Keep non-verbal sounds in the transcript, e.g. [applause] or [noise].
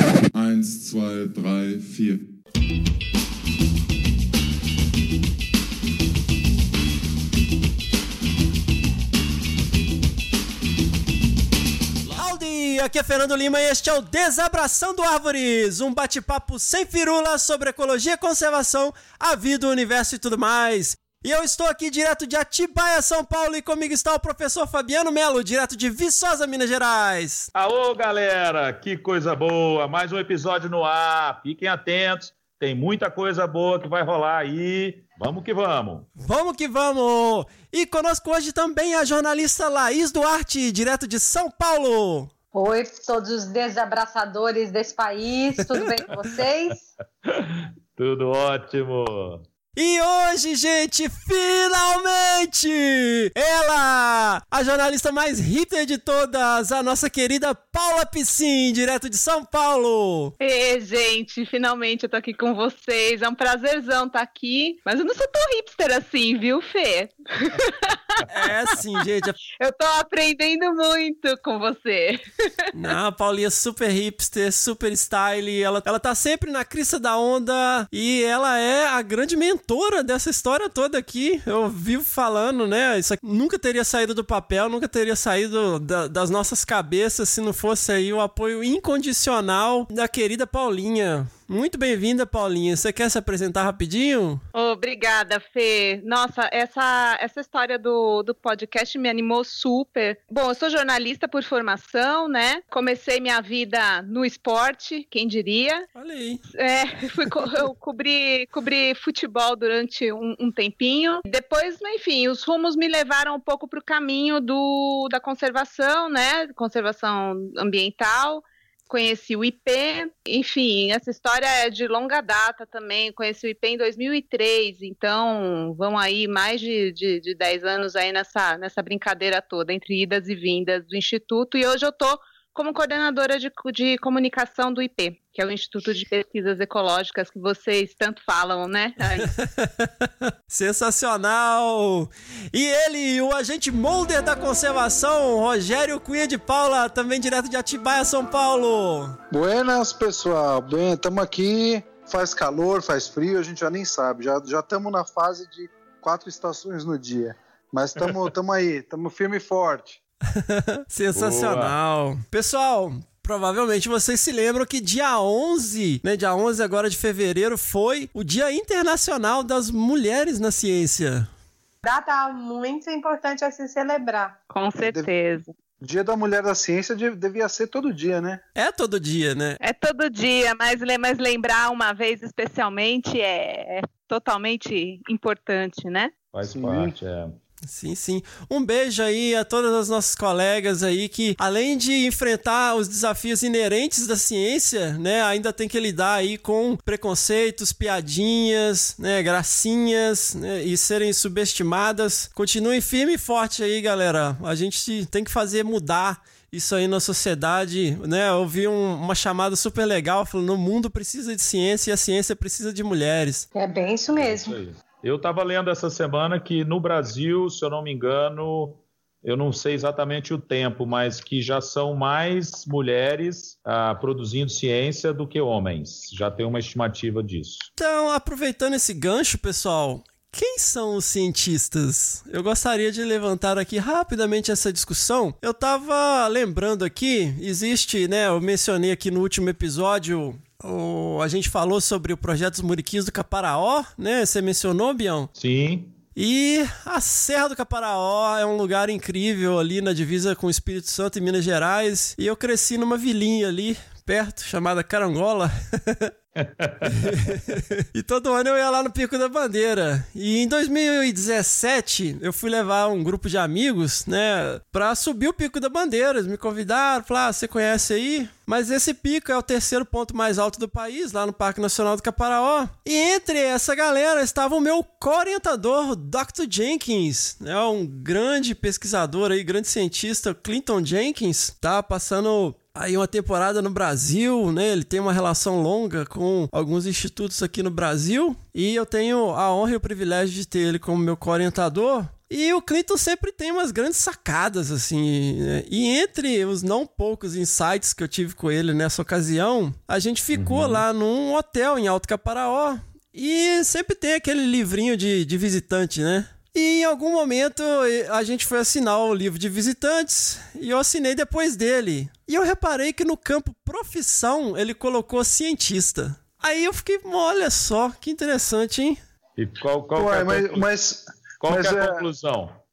1, 2, 3, 4. Howdy! Aqui é Fernando Lima e este é o Desabraçando Árvores, um bate-papo sem firula sobre ecologia, conservação, a vida, o universo e tudo mais. E eu estou aqui direto de Atibaia, São Paulo, e comigo está o professor Fabiano Melo, direto de Viçosa, Minas Gerais. Aô, galera! Que coisa boa! Mais um episódio no ar. Fiquem atentos, tem muita coisa boa que vai rolar aí. Vamos que vamos! Vamos que vamos! E conosco hoje também a jornalista Laís Duarte, direto de São Paulo. Oi, todos os desabraçadores desse país, tudo bem com [laughs] vocês? Tudo ótimo! E hoje, gente, finalmente! Ela, a jornalista mais hippie de todas, a nossa querida Paula Piscin, direto de São Paulo. E gente, finalmente eu tô aqui com vocês. É um prazerzão estar aqui. Mas eu não sou tão hipster assim, viu, Fê? [laughs] É sim, gente. Eu tô aprendendo muito com você. Não, a Paulinha é super hipster, super style. Ela, ela tá sempre na crista da onda e ela é a grande mentora dessa história toda aqui. Eu vivo falando, né? Isso aqui nunca teria saído do papel, nunca teria saído da- das nossas cabeças se não fosse aí o apoio incondicional da querida Paulinha. Muito bem-vinda, Paulinha. Você quer se apresentar rapidinho? Obrigada, Fê. Nossa, essa, essa história do, do podcast me animou super. Bom, eu sou jornalista por formação, né? Comecei minha vida no esporte, quem diria. Olha aí. É, [laughs] fui eu cobri, cobri futebol durante um, um tempinho. Depois, enfim, os rumos me levaram um pouco para o caminho do, da conservação, né? Conservação ambiental. Conheci o IP, enfim, essa história é de longa data também. Conheci o IP em 2003, então vão aí mais de, de, de 10 anos aí nessa, nessa brincadeira toda, entre idas e vindas do Instituto. E hoje eu estou como coordenadora de, de comunicação do IP, que é o Instituto de Pesquisas Ecológicas que vocês tanto falam, né? [laughs] Sensacional! E ele, o agente molder da conservação, Rogério Cunha de Paula, também direto de Atibaia, São Paulo. Buenas, pessoal. Bem, estamos aqui. Faz calor, faz frio, a gente já nem sabe. Já já estamos na fase de quatro estações no dia. Mas estamos [laughs] aí, estamos firme e forte. [laughs] Sensacional. Pessoal, provavelmente vocês se lembram que dia 11, né, dia 11 agora de fevereiro foi o Dia Internacional das Mulheres na Ciência. Data muito importante a se celebrar. com certeza. Dia da Mulher da Ciência de- devia ser todo dia, né? É todo dia, né? É todo dia, mas, mas lembrar uma vez especialmente é, é totalmente importante, né? Faz Sim. parte, é. Sim, sim. Um beijo aí a todas as nossas colegas aí que, além de enfrentar os desafios inerentes da ciência, né, ainda tem que lidar aí com preconceitos, piadinhas, né, gracinhas, né, e serem subestimadas. Continuem firme e forte aí, galera. A gente tem que fazer mudar isso aí na sociedade, né? Eu vi um- uma chamada super legal falando: o mundo precisa de ciência e a ciência precisa de mulheres. É bem isso Isso mesmo. aí. Eu estava lendo essa semana que no Brasil, se eu não me engano, eu não sei exatamente o tempo, mas que já são mais mulheres ah, produzindo ciência do que homens. Já tem uma estimativa disso. Então, aproveitando esse gancho, pessoal, quem são os cientistas? Eu gostaria de levantar aqui rapidamente essa discussão. Eu tava lembrando aqui, existe, né? Eu mencionei aqui no último episódio. O- a gente falou sobre o projeto dos Muriquis do Caparaó, né? Você mencionou, Bião? Sim, E a Serra do Caparaó é um lugar incrível ali na divisa com o Espírito Santo e Minas Gerais. E eu cresci numa vilinha ali perto, chamada Carangola. [laughs] [laughs] e todo ano eu ia lá no Pico da Bandeira. E em 2017 eu fui levar um grupo de amigos, né, pra subir o Pico da Bandeira. Eles me convidaram, falaram: ah, você conhece aí? Mas esse pico é o terceiro ponto mais alto do país, lá no Parque Nacional do Caparaó. E entre essa galera estava o meu co-orientador, Dr. Jenkins, né, um grande pesquisador aí, grande cientista, Clinton Jenkins, tá passando aí uma temporada no Brasil, né? Ele tem uma relação longa com alguns institutos aqui no Brasil e eu tenho a honra e o privilégio de ter ele como meu co-orientador. E o Clinton sempre tem umas grandes sacadas, assim. Né? E entre os não poucos insights que eu tive com ele nessa ocasião, a gente ficou lá num hotel em Alto Caparaó. E sempre tem aquele livrinho de, de visitante, né? E em algum momento a gente foi assinar o livro de visitantes e eu assinei depois dele. E eu reparei que no campo profissão ele colocou cientista. Aí eu fiquei, olha só, que interessante, hein? E qual, qual que é Ué, a mas, conclu- mas qual que é mas a é- conclusão?